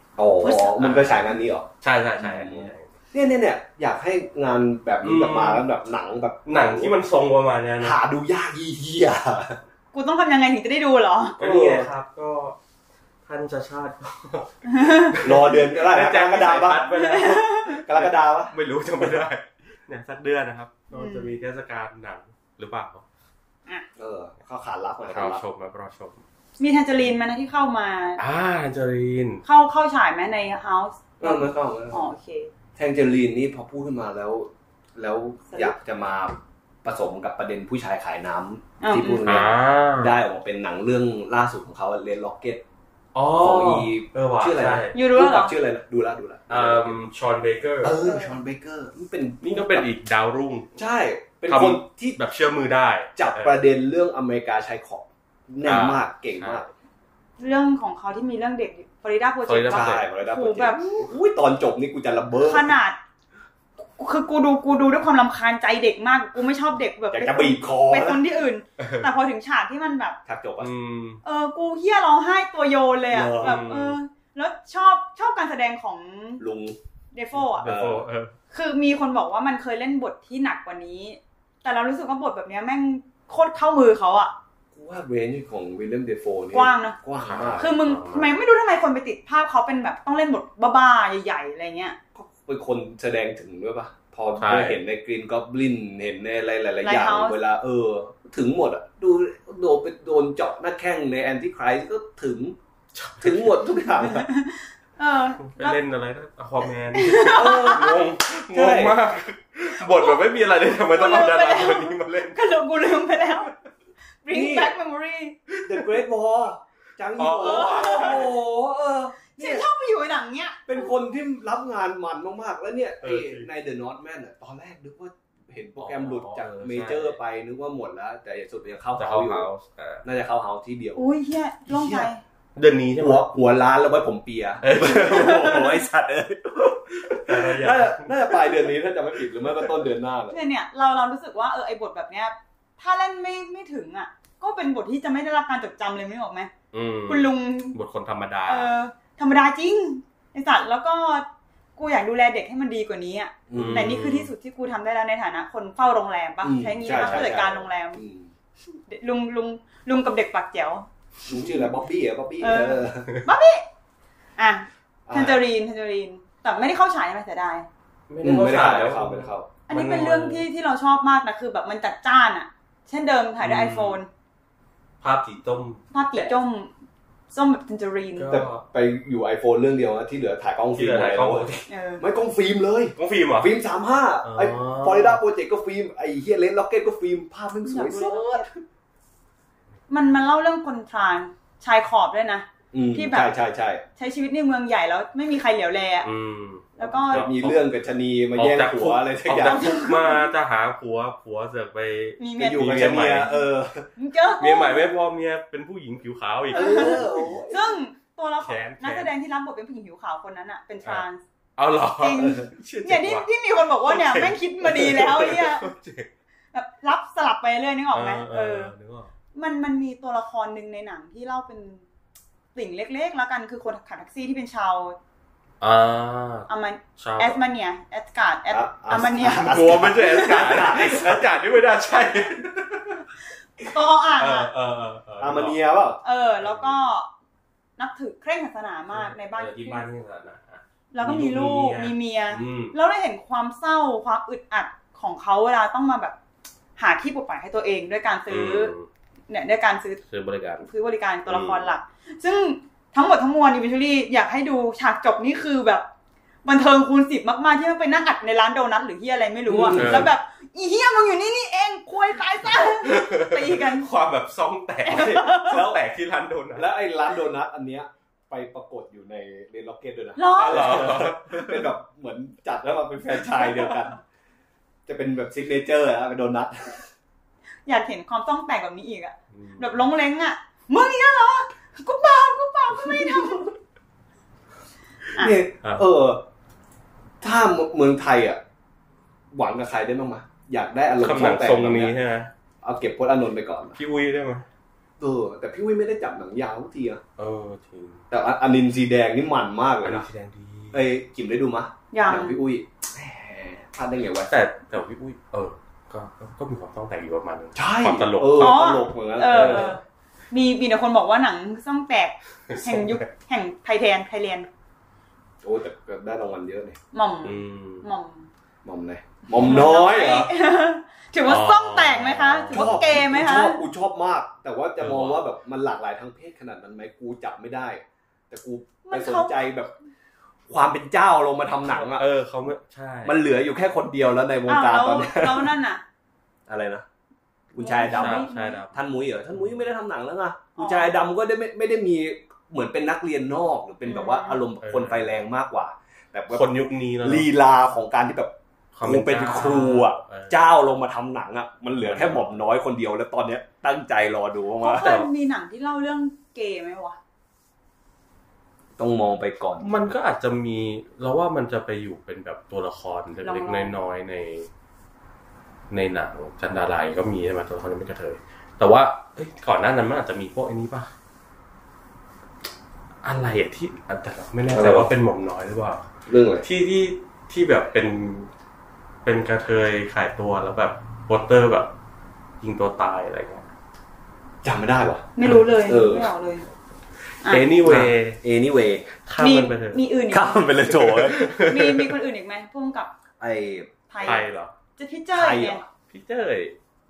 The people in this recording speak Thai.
อ๋อมันก็ฉายงานนี้เหรอ ใช่ใช่ใช่อันนี้ เนี่ยเนี่ยเนี่ยอยากให้งานแบบนี้กลับมา อืม แล้วแบบหนังแบบ หนังที่มันทรงประมาณเนี้ยนะ หาดูยากยี่เหี้ย กูต้องทำยังไงถึงจะได้ดูเหรอ ก็นี่ไงครับก็ท่านชาช าติ รอเดือนก็ได้นะกรกฎาปะ พัดไปแล้ว กรกฎาปะ ไม่รู้จำไม่ได้เนี่ยสักเดือนนะครับเราจะมีเทศกาลหนังหรือเปล่า เออเข้าขาดรับหน่อย ร ขา อ ดรับ ชมนะรอชม มีแทนเจอรีนไหมนะที่เข้ามา อ่าเจรีน เข้าเข้าฉายไหมในเฮาส์ เออไม่ต้องไม่ อ๋ ต้ อ อง โอเค แทงเจอรีนนี่พอพูดขึ้นมาแล้ว แล้วอยากจะมาผสมกับประเด็นผู้ชายขายน้ำ อ่า ที่พูด อ่า เนี่ยได้ออกมาเป็นหนังเรื่องล่าสุดของเขาเลนล็อกเก็ต อ๋อ ของอี เออว่ะ ชื่ออะไรนะ ใช่ อยู่ด้วยเหร กั อ บชื่ออะไรนะดูละดูละ เอ่อชอนเบเกอร์ เออชอนเบเกอร์มันเป็น นี่ก็เป็นอีกดาวรุ่ง ใช่ เป็น ทำ คนที่ แบบเชื่อมือได้ จับประเด็นเรื่องอเมริกาชายขอบแน่นมากเก่งมาก เรื่องของเขาที่มีเรื่องเด็กฟลอริดาโปรเจก Florida ต์ ใช่ ปะ บริดา โอ้ โป โห รเจ แบ ก บ ต์อุ้ยตอนจบนี่กูจะระเบิด ขนาด คือกูดูกูดูด้วยความรำคาญใจเด็กมาก กูไม่ชอบเด็กแบบ อยากจะบีบคอ ไปคน นะ ที่อื่น แต่พอถึงฉากที่มันแบบ ทักจบอ่ะ อืม เออกูเฮี้ยร้องไห้ตัวโยนเลยอะ เหรอ แบบเออ แล้วชอบชอบการแสดงของ ลุง เดฟโฟอะ เออ เออ คือมีคนบอกว่ามันเคยเล่นบทที่หนักกว่านี้ แต่เรารู้สึกว่าบทแบบเนี้ยแม่งโคตรเข้ามือเขาอะ กูว่าเรนจ์ของวิลเลียมเดฟโฟนี่ กว้างเนอะ กว้างมาก คือมึง อ่า ทำไมไม่รู้ทำไมคนไปติดภาพเขาเป็นแบบต้องเล่นบทบ้าๆใหญ่ๆอะไรเงี้ย เป็นคนแสดงถึงด้วยปะพอ ใช่ ได้เห็นในกรีนก็บลินเห็นในอะไรหลาย ๆ อย่าง Lighthouse เวลาเออ ถึงหมดอ่ะ ดูโดนไปโดนเจาะหน้าแข้งในแอนติไครส์ก็ถึง ถึงหมดทุกอย่างอะ เออ ไป แล้ว เล่นอะไรนะควาแมน เออ งงง ใช่ งมากบทแบบไม่มีอะไรเลยทำไมต้องเอาดาราคนนี้มาเล่น ก็เลยกูลืมไปแล้ว bring นี่ back memory The Great Wall จังอีโอ อ๋อ โอ้โหเออเนี่ ฉั ย นชอบไปอยู่ในหนังเนี้ย เป็นคนที่รับงานมันมากๆ แล้วเนี่ย เออไอ้จริง ในเดอะนอตแมนตอนแรกนึกว่าเห็นโปรแกรมหลุดจาก อ๋อ เมเจอ ใช่ ร์ไปนึกว่าหมดแล้ว แต่อย่างสุดยังเข้า จะ เฮา เข้า อยู่ เฮาส์อ่า น่าจะเข้าเฮาที่เดียว อุ้ยเฮียโล่งใจ เดือนนี้ใช่ไหม หัวหัวร้านแล้วไว้ผมเปีย เออ โอ้โหไอสัตว์เอ้ย แต่ละอย่า น่าง จะน่าจะปลายเดือนนี้ถ้าจะไม่ผิดหรือไม่ก็ต้นเดือนหน้าเลย เนี่ยเนี่ยเราเรารู้สึกว่าเออไอบทแบบเนี้ย ถ้าเล่นไม่ไม่ถึงอ่ะ ก็เป็นบทที่จะไม่ได้รับการจดจำเลยไม่ออกไหม อืม คุณลุง บทคนธรรมดา เออธรรมดาจริงไอสัตว์แล้วก็กูอยากดูแลเด็กให้มันดีกว่านี้อ่ะ อืม แต่นี่คือที่สุดที่กูทำได้แล้วในฐานะ คนเฝ้าโรงแรมปะใช้งี้ปะผู้จัดการโรงแรม อืม ลุงลุงลุงกับเด็กปากแจ๋ว ลุงชื่ออะไรบ๊อบบี้เหรอ่ะบ๊อบบี้ เอ เอ อ อ อ่ะ อ่ะ ทันเจอรีนทันเจอรีน แต่ไม่ได้เข้าฉายใช่ไหมเสียดาย อืมไม่ได้เข้าไม่ได้เข้าไม่ได้เข้า อันนี้เป็นเรื่องที่ที่เราชอบมากนะ คือแบบมันจัดจ้านอ่ะ เช่นเดิมถ่ายด้วยไอโฟน ภาพสีต้ม ภาพติดจ้มส้มแบบทันเจอรีน ก็ แต่ไปอยู่ iPhone เรื่องเดียวนะที่เหลือถ่ายกล้องฟิ ที่ ล์ม เดินถ่ายกล้อง เออ ไม่กล้องฟิล์มเลย กล้องฟิล์มเหรอ ฟิล์มสามห้า อ๋อ ไอ้ฟลอริดาโปรเจกต์ก็ฟิล์ม ไอ้เฮียเลนล็อกเก็ตก็ฟิล์ม ภาพมันสวยสุด มันมันเล่าเรื่องคนพรานชายขอบด้วยนะ อืม ที่แบบ ใช่ใช่ใช่ ใช้ชีวิตในเมืองใหญ่แล้วไม่มีใครเหลียวแลอะ อืม แล้วก็ ครับ มีเรื่องกับชะนีมา ออก แย่ง จาก ผั คุ ว ก อะไรสัก ออก อย่า จาก ง คุกมาจะหาผัวผัวเสือกไป มี ไป เมีย อยู่กับชะเนีเมียยใหม่ เออ มึงเจอกู เมียใหม่ไม่พอเมียเป็นผู้หญิงผิวขาวอีก เออโอ้ย ซึ่งตัวละคร แขนแขน นักแสดงที่รับบทเป็นผู้หญิงผิวขาวคนนั้นอ่ะเป็นทรานส์ เอาเหรอ จริง ชื่อ เนี่ เจ๋ ย ง ที่ ว่ะ ที่มีคนบอกว่าเนี่ยแม่งคิดมาดีแล้วเนี่ย เจ๋ง แบบรับสลับไปเรื่อยนึกออกไหมเออ นึกออก มันมันมีตัวละครหนึ่งในหนังที่เล่าเป็นสิ่งเล็กๆ แล้วกันคือคนขับแท็กซี่ที่เป็นชาว อ่า อามัน ชาว แอสมาเนียแอสการ์ดแอส อ่ะ อามาเนีย อ่ะ กลัวไม่ใช่แอสการ์ดอะแอสการ์ดนี่ไม่ได้ใช่ ตัวเอาอ่านอะเออเออเออเออ อามาเนียเปล่า เออ แล้วก็นับถือเคร่งศาสนามากในบ้าน เออที่บ้านนี่แหละนะ แล้วก็มีลูก มีลูกมี มี เมี เมี ย ย อืม เราได้เห็นความเศร้าความอึดอัดของเขาเวลาต้องมาแบบ หาที่ปลดปล่อยให้ตัวเองด้วยการซื้ออเนี่ยด้วยการซื้อ ซื้อบริการ ซื้อบริการตัวละคร อืม หลัก ซึ่งทั้งหมดทั้งมวลอีเวนท l ลี่อยากให้ดูฉากจบนี่คือแบบ บันเทิงคูณสิบมาก ๆ ที่มันไปนั่งอัดในร้านโดนัทหรือที่อะไรไม่รู้อะ อืม แล้วแบบ อีเหี้ยมึงอยู่นี่นี่เองควยตายซะตีกัน ความแบบซ่องแตก ซ่องแตกที่ร้านโดนัท แล้วไอ้ร้านโดนัทอันเนี้ยไปปรากฏอยู่ในเรนล็อกเก็ตด้วยนะ เหรอ อ๋อเหรอ เป็นแบบเหมือนจัดแล้วมาเป็นแฟรนไชายเดียวกัน จะเป็นแบบซิกเนเจอร์นะเป็นโดนัท อยากเห็นความต้องแตกแบบนี้อีกอะ อืม แบบลงเล้งอะมึงอีกแล้วเหรอกูเปล่ากูเปล่ากูไม่ท เนี่ยเออ ถ้าเมืองไทยอ่ะ หวังกับใครได้บ้างมะอยากได้อารมณ์ คำหนัง แต่ ทรง แบบ นี้ เนี้ย ใช่ไหม เอาเก็บพจน์อานนท์ไปก่อนนะ พี่อุ้ยได้ไหม เออ แต่พี่วิไม่ได้จับหนังยาวทุกทีอะ เออจริง แต่อันอันนินสีแดงนี่มันมากเล อัน ย นี้ นะ แสดงดี ไอ้ยกิมได้ดูมะ ำอย่าง หนังพี่อุ้ยแหมพลาดได้ไงวะ แต่แต่พี่อุ้ยเออ ก็ก็ก็มีความต้องแตกอยู่ประมาณนึง ใช่ ความตลก เออตลกเหมือนกัน เออเออ มีมีแต่คนบอกว่าหนังต้องแตกแห่งยุคแห่งไทยแทนไทยแลนด์ โอ้แต่ได้รางวัลเยอะเลย หม่อม อืม หม่อม มอมเลยมอมน้อยเหรอ ถือว่าซ่องแตกไหมคะถือว่าเกย์ไหม ช คะ อบกูชอบมาก แต่ว่าจะ เออ มอง ว่ะ ว่าแบบมันหลากหลายทางเพศขนาดนั้นไหมกูจับไม่ได้ แต่กูไป มัน สน เขา ใจแบบ ความเป็นเจ้าลงมาทำหนังอ่ะ เออเขาไม่ใช่ มันเหลืออยู่แค่คนเดียวแล้วในวง อ้าว การ แล้ว ตอนเนี้ย แล้วนั่นน่ะ อะไรนะคุณชายดำ ครั อะ บใช่ครับ ท่านมุ้ยเหรอท่านมุ้ยไม่ได้ทำหนังแล้วไงคุณชายดำก็ได้ไม่ไม่ได้มีเหมือนเป็นนักเรียนนอกหรือเป็นแบบว่า อืม อารมณ์แบบคนไฟแรงมากกว่า แต่ว่า คนยุคนี้แล้วเนอะ ลีลาของการที่แบบ ความ กูเป็นครูอ่ะ เ เจ้าลงมาทำหนังอ่ะมันเหลือแค่หม่อมน้อยคนเดียวแล้วตอนเนี้ยตั้งใจรอดู เขา มาก เคยมีหนังที่เล่าเรื่องเกย์ไหมวะ ๆ ต้องมองไปก่อน มันก็อาจจะมีเราว่ามันจะไปอยู่เป็นแบบตัวละครเล็ก ลอง ๆ ๆ น้อยๆใน ในหนังจันดาลายก็มีใช่ไหมตัวละครนี้เป็นกระเทยแต่ว่าเอ้ยก่อนหน้านั้นมันอาจจะมีพวกไอ้นี้ป่ะอะไรอะที่อันแต่เราไม่แน่ใจ อะไรวะ ว่าเป็นหม่อมน้อยหรือเปล่า เรื่องอะไร ที่ที่ที่แบบเป็นเป็นกระเทยขายตัวแล้วแบบโปสเตอร์แบบ ยิงตัวตายอะไรเงี้ย จำไม่ได้ว่ะ ไม่รู้เลย เออ ไม่ออกเลย อ่ะ anyway anyway ข้าม มี มันไปเถอะ มีอื่นอีก ข้ามไปเลยโถ มีมีคนอื่นอีกไหมพ่วงกับ ไอ ไทย ไทยเหรอ จะพี่เจ้ย ไทยเหรอ เนี่ย พี่เจ้ย